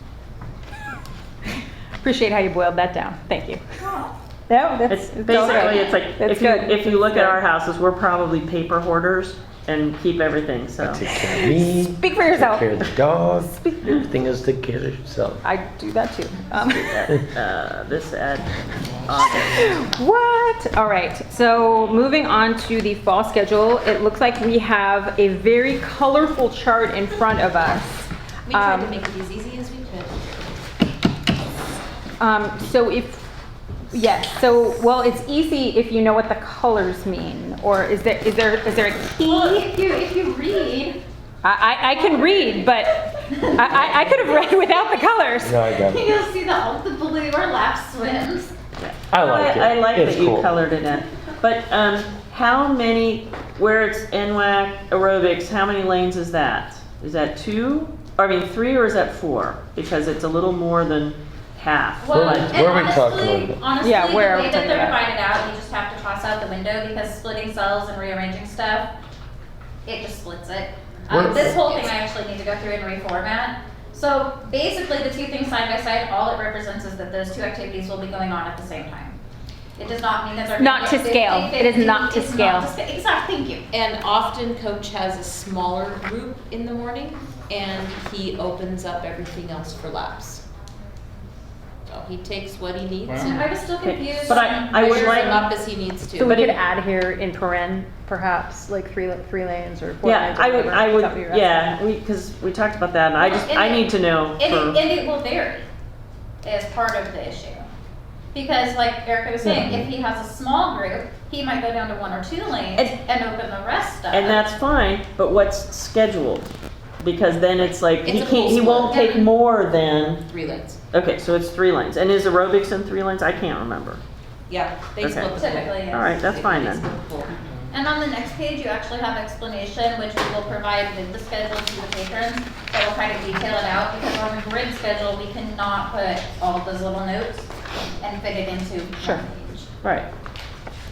Appreciate how you boiled that down. Thank you. No, that's Oh. It's it's all basically, good. it's like, That's if you, good. if you look at That's our good. houses, we're probably paper hoarders and keep everything, so. Take care of me. Speak for Take yourself. care of the dog. Speak- Everything else take care of yourself. I do that too. Um, Uh, this ad, August. what? All right. So moving on to the fall schedule, it looks like we have a very colorful chart in front of us. We tried to Um, make it as easy as we could. Um, so if, yes, so, well, it's easy if you know what the colors mean, or is there, is there, is there a Well, key? if you, if you read, I, I, I can read, but I, I, I could have read without the colors. No, I got it. you'll see the ultimately where lap swims. I like it. I like It's that you cool. colored it in. But, um, how many, where it's NWAC aerobics, how many lanes is that? Is that two? Or, I mean, three or is that four? Because it's a little more than half. Well, Where we- and where we honestly, talking about? honestly, Yeah, where the way are we that talking they're about? divided out, you just have to toss out the window because splitting cells and rearranging stuff, it just splits it. Um, What- this whole thing I actually need to go through and reformat. So basically, the two things side by side, all it represents is that those two activities will be going on at the same time. It does not mean that they're Not to 50, scale. It is not to it's scale. sca- exactly. Thank you. And often coach has a smaller group in the morning and he opens up everything else for laps. So he takes what he needs I and was still Okay, confused. but I- I would measures like- them up as he needs So to. we But could it- add here in paren, perhaps, like three, three lanes or four Yeah, lanes. or I would, whatever. I Is that what you're would, yeah, asking? we, because we talked about that, and I just, And I it- need to know And it, for, and it will vary as part of the issue. Because like Erica was saying, if he has a small group, he might go down to one or two lanes And- and open the rest up. and that's fine, but what's scheduled? Because then it's like, he It's a can't, he full won't split. take more than, Three lanes. okay, so it's three lanes, and is aerobics in three lanes? I can't remember. Yeah, they Okay. split the pool. Typically, yes. All right, that's They- fine they then. split the pool. And on the next page, you actually have explanation, which we will provide with the schedule to the patrons. That will kind of detail it out because on the grid schedule, we cannot put all those little notes and fit it into Sure. one page. Right.